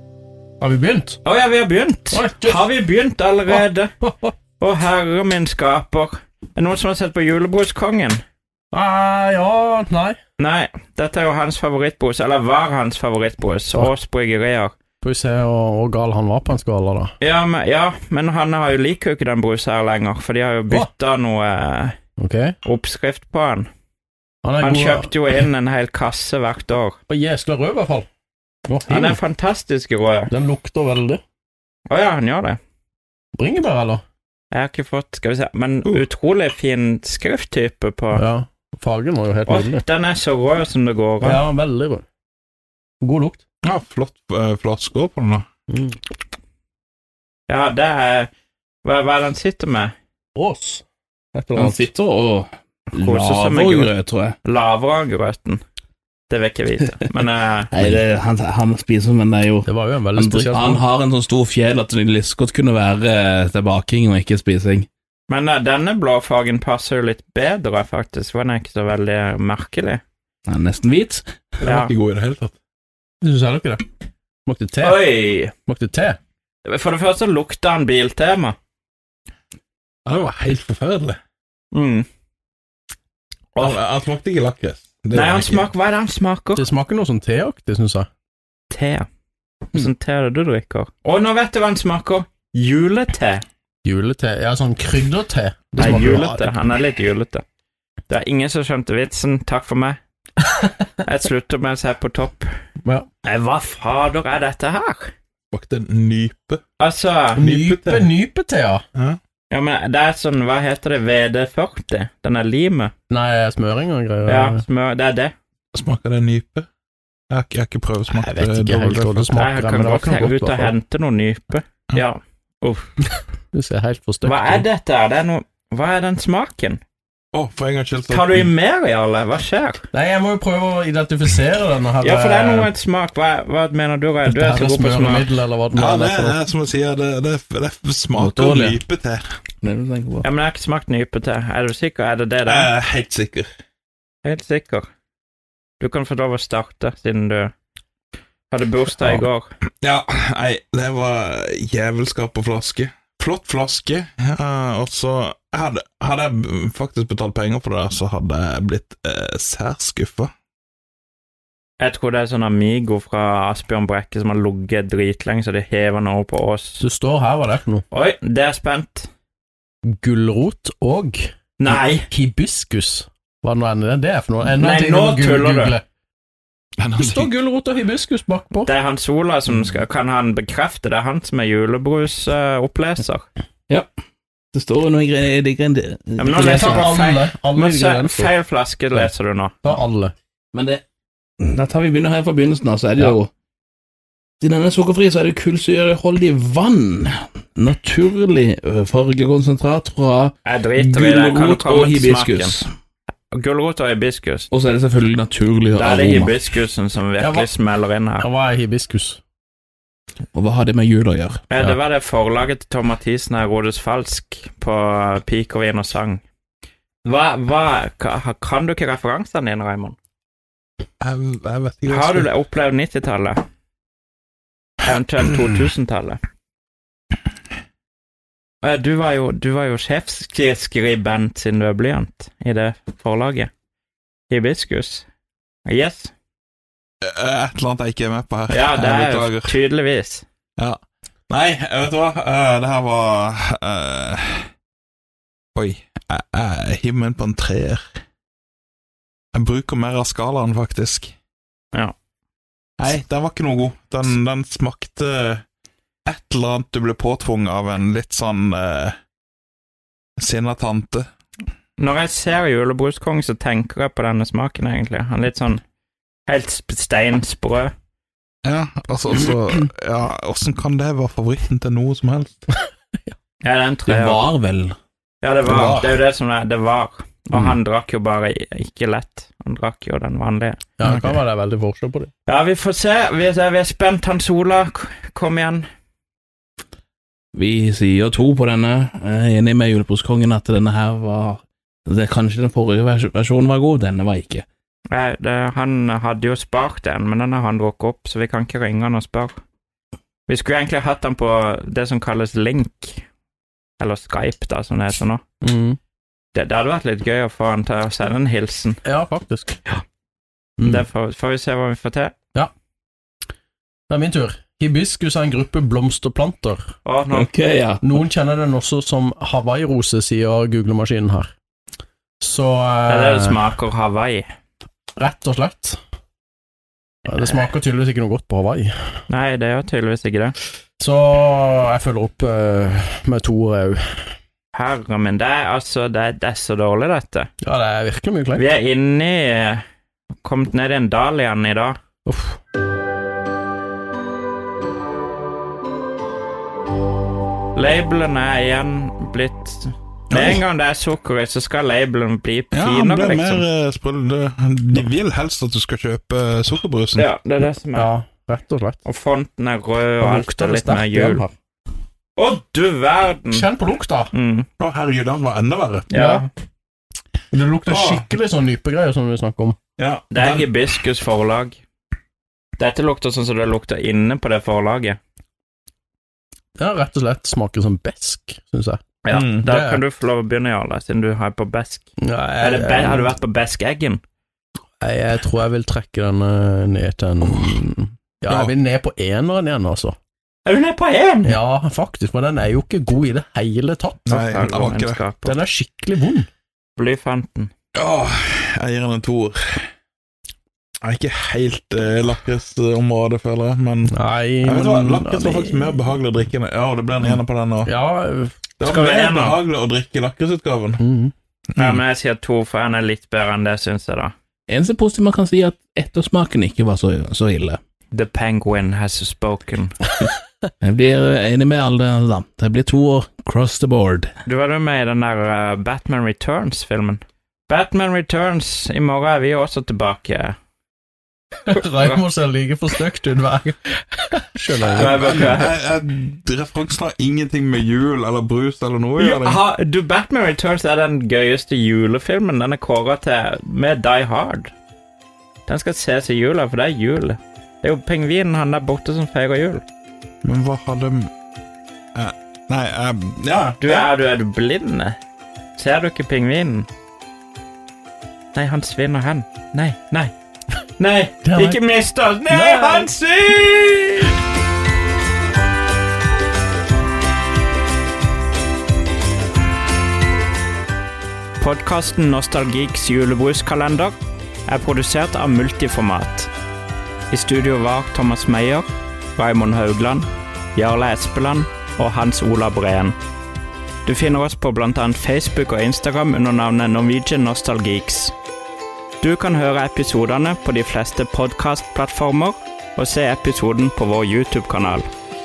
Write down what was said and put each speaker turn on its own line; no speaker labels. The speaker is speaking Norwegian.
Har vi begynt?
Å ja, vi har begynt.
Oi, jøss.
Har vi begynt allerede?
ah,
Å, herre min skaper. Er det noen som har sett på Julebruskongen?
Ah, ja, nei.
Nei, dette er jo hans favorittbrus, eller var hans favorittbrus, Ås Bryggerier.
Får vi se hvor hvor gal han var på en skala, da.
Ja, men, ja, men han har jo liker jo ikke den brusen her lenger, for de har jo bytta noe eh,
Ok?
oppskrift på den.
Han er
Han
god
kjøpte jo inn en hel kasse hvert år.
på Gjesla rød, i hvert fall. Å,
Han
mm.
er fantastisk rød.
Den lukter veldig.
Å ja, han gjør det.
Bringebær, eller?
Jeg har ikke fått Skal vi se Men utrolig fin skrifttype på
Ja. Fargen var jo helt
Å,
nydelig.
den er så rød som det går an.
Ja, veldig rød. God lukt.
Ja, flott eh, flaske på den, da.
Ja, det er Hva, hva er det han sitter med?
Ås. Et eller
Han
annet.
sitter og
Koser seg med
laver
grøt.
grøt, tror jeg.
Lavraggrøten. Det vil ikke jeg vite. Men eh,
Nei, det, han, han spiser, men det er jo
Det var jo en veldig
han, dri-
spesiell
han
smak.
har en sånn stor fjell at det lyst godt kunne være eh, til baking og ikke spising.
Men eh, denne blåfargen passer jo litt bedre, faktisk, for den er ikke så veldig merkelig.
Han er nesten hvit.
Den
Ja.
var ikke god i det hele tatt.
Du syns heller ikke det? Smakte te.
Oi!
Smakte te.
For det første lukta han biltema.
Ja, det var helt forferdelig.
Mm.
Han, han smakte ikke lakris. Det
Nei,
gjorde
han
ikke.
smak, hva er det han smaker?
Det smaker noe sånn teaktig, syns jeg.
Te.
Mm.
Sånn te er det du drikker. Å, nå vet du hva han smaker! Julete.
Julete. Ja, sånn krydderte.
Nei, julete. Han er litt julete. Det er ingen som skjønte vitsen. Takk for meg. Jeg slutter med å se på topp.
Ja.
Nei, hva fader er dette her?
smakte nype.
Altså
Nype,
Nypete.
nypete, ja.
Ja, men det er sånn, hva heter det, VD40? Den er limet.
Nei, smøring og greier.
Ja, smør, det er det.
Smaker det nype? Jeg har ikke, jeg har ikke prøvsmakt
Jeg vet
eh,
ikke helt
dobbelt
hva det
røffel.
Nei,
smaker,
jeg kan
men det var
godt
ikke noe
gå ut
godt.
og
hvertfall.
hente noen nype. Ja.
Det ser helt for stygt
Hva er dette? her? Det er noe... Hva er den smaken?
Å, for en gangs skyld så-
Tar du i mer, Jarle? Hva skjer?
Nei, jeg må jo prøve å identifisere denne her
Ja, for det er noe et smak. Hva, hva mener du, Røy? Du
Dette
er så
her er
god på smak.
smøremiddel, eller hva det nå
Ja,
er.
det,
for
det
noe.
er som å si, det, det, det, det smaker
Motorolje.
nype til.
Det er det du tenker på.
Ja, men jeg har ikke smakt nype til. Er du sikker? Er det det det
Jeg
er?
er helt sikker.
Helt sikker. Du kan få lov å starte, siden du hadde bursdag i går.
Ja, nei, det var jævelskap på flaske. Flott flaske. eh, og så hadde, hadde jeg faktisk betalt penger for det, der, så hadde jeg blitt eh, særs skuffa.
Jeg tror det er sånn Amigo fra Asbjørn Brekke som har ligget dritlenge, så de hever den over på oss.
Så står her hva det er for noe.
Oi, det er spent.
Gulrot og
Nei!
hibiskus. Hva nå enn det det er for noe. Enda
Nei,
en ting
nå
må gu-
tuller du.
google. Det
Nei,
står gulrot og hibiskus bakpå.
Det er Hans Ola som skal Kan han bekrefte? Det er han som er julebrusoppleser.
Det står jo noe greier i grinde...
men nå leser jeg
Ta
bare
alle. Alle
Men se,
ingredienser.
feil flaske leser du nå.
Ta alle.
Men det Da tar vi begynner her fra begynnelsen, da, så er det
Ja.
jo Siden den er sukkerfri, så er det kullsyreholdig vann. Naturlig ø, fargekonsentrat fra
Jeg driter i det. Kan du
gulrot
komme
og
til smaken?
hibiskus.
Gulrot og hibiskus.
Og så er det selvfølgelig naturlig
Da er det
aroma.
hibiskusen som
Ja, hva-
virkelig smeller inn her.
Ja, Hva er hibiskus?
Og hva har det med jul å gjøre?
Ja, det var det forlaget til Tom Mathisen her, Rodes Falsk, på Pik og Vin og Sang. Hva, hva ka- Kan du ikke referansene dine, Raymond?
Jeg, jeg vet ikke hva jeg
Har du
skal-
det opplevd 90-tallet? Eventuelt 2000-tallet? Eh, Du var jo, du var jo sjefsskribent siden du er blyant i det forlaget. Hibiskus. Yes.
Eh, Et eller annet jeg ikke er med på her.
Ja, det
Jeg
er jo
beklager.
tydeligvis.
Ja. Nei, vet du hva? Eh, det her var eh, Oi. Jeg jeg hiver meg inn på en treer. Jeg bruker mer av skalaen, faktisk.
Ja.
Nei, den var ikke noe god. Den, den smakte et eller annet du ble påtvunget av en litt sånn uh, sinna tante.
Når jeg ser julebruskongen, så tenker jeg på denne smaken, egentlig. Han er litt sånn helt sp- steinsprø.
Ja, altså, altså ja, Åssen kan det være favoritten til noe som helst?
Ja, den
Det
tror jeg.
var vel
Ja, det
Det
var.
var.
Det er jo det som er. Det var. Og
Mm.
han drakk jo bare i- ikke lett. Han drakk jo den vanlige.
Ja,
Ok.
det kan være det er veldig forskjell på dem.
Ja, vi får se. Vi er, vi er spent. Hans Ola, k- kom igjen.
Vi sier to på denne. Jeg er enig med julebruskongen at denne her var det, Kanskje den forrige vers- versjonen var god, denne var ikke.
Nei, det, han hadde jo spart en, men den har han drukket opp, så vi kan ikke ringe han og spørre. Vi skulle egentlig hatt han på det som kalles link, eller Skype, da, som det heter nå. Det, det hadde vært litt gøy å få han til å sende en hilsen.
Ja, faktisk.
Mm.
Det får, får vi se hva vi får til.
Det er min tur. Hibiskus er en gruppe blomsterplanter.
Å, nå,
Ok, ja.
Noen kjenner den også som hawaiirose, sier googlemaskinen her. Så
det er det det
eh,
smaker Hawaii.
rett og slett Ja, Det smaker tydeligvis ikke noe godt på Hawaii.
Nei, det er jo tydeligvis ikke det.
Så jeg følger opp eh, med to òg.
Herre min, det er altså det, er- det er så dårlig, dette.
Ja, det er virkelig mye kleint.
Vi er inne i eh, Kommet ned i en dal igjen i dag.
Uff.
Labelen er igjen blitt Med en gang det er sukker i, så skal labelen bli
Ja, han
finere,
ble mer
liksom.
eh, sprudlende. De vil helst at du skal kjøpe eh, sukkerbrusen.
Ja, det er det som er.
Ja, rett og slett.
Og fonten er rød, og
Da
alt er litt mer
igjen
jul.
her.
Å, du verden!
Kjenn på lukta!
Mm.
Å, herregud, den var enda verre.
Ja.
Det lukter
Åh.
skikkelig sånn nypegreier som vi snakker om.
Ja,
Det er
den,
Hibiskus forlag. Dette lukter sånn som det lukter inne på det forlaget.
Ja, rett og slett smaker som besk, syns jeg.
Ja,
Mm,
Da
det er-
kan du få lov å begynne, Jarle, siden du har på Besk. Er det be har du vært på Besk-eggen?
Jeg, jeg tror jeg vil trekke den eh, ned til en Ja, jeg vil ned på eneren igjen, altså.
Er du nede på én?!
Ja, faktisk, men den er jo ikke god i det hele tatt.
nei, den var ikke det.
det.
Den er skikkelig vond.
Blyfanten.
Åh, jeg gir den en toer. Jeg er ikke helt eh, lakrisområdet, føler jeg, men
Nei,
jeg vet hva,
men-
Lakris var faktisk mer behagelig å drikke enn Ja, det ble en ener på den òg.
Ja, eh,
Det
Skal
var
vi
mer
ener?
behagelig å drikke lakrisutgaven.
mm.
Ja, men jeg sier to, for en er litt bedre enn det, syns jeg, da.
Eneste positive man kan si, er at ettersmaken ikke var så, så ille.
The penguin has spoken.
Jeg blir eh, enig med alle, da. Det blir to år cross the board.
Du var jo med i den der eh, Batman Returns-filmen. Batman Returns, i morgen er vi også tilbake.
Raymond ser like forstøkt ut hver gang. Skjønner jeg.
Nei, men-
Jeg- jeg- Referansen har ingenting med jul eller brus eller noe å
Ja,
gjøre.
ha- du, Batman Returns er den gøyeste julefilmen. Den er kåra til med Die Hard. Den skal ses i jula, for det er jul. Det er jo pingvinen han der borte som feirer jul.
Men hva har de Eh, Nei, eh, ja.
Du er, du, er du blind? Ser du ikke pingvinen? Nei, han svinner hen. Nei, nei. Nei,
Det er-
ikke mist oss! Nei,
Nei.
han syr! Podkasten Nostalgiks julebruskalender er produsert av Multiformat. I studio var Thomas Meyer, Raymond Haugland, Jarle Espeland og Hans Ola Breen. Du finner oss på bl.a. Facebook og Instagram under navnet Norwegian Nostalgeeks. Du kan høre episodene på de fleste podkastplattformer og se episoden på vår YouTube-kanal.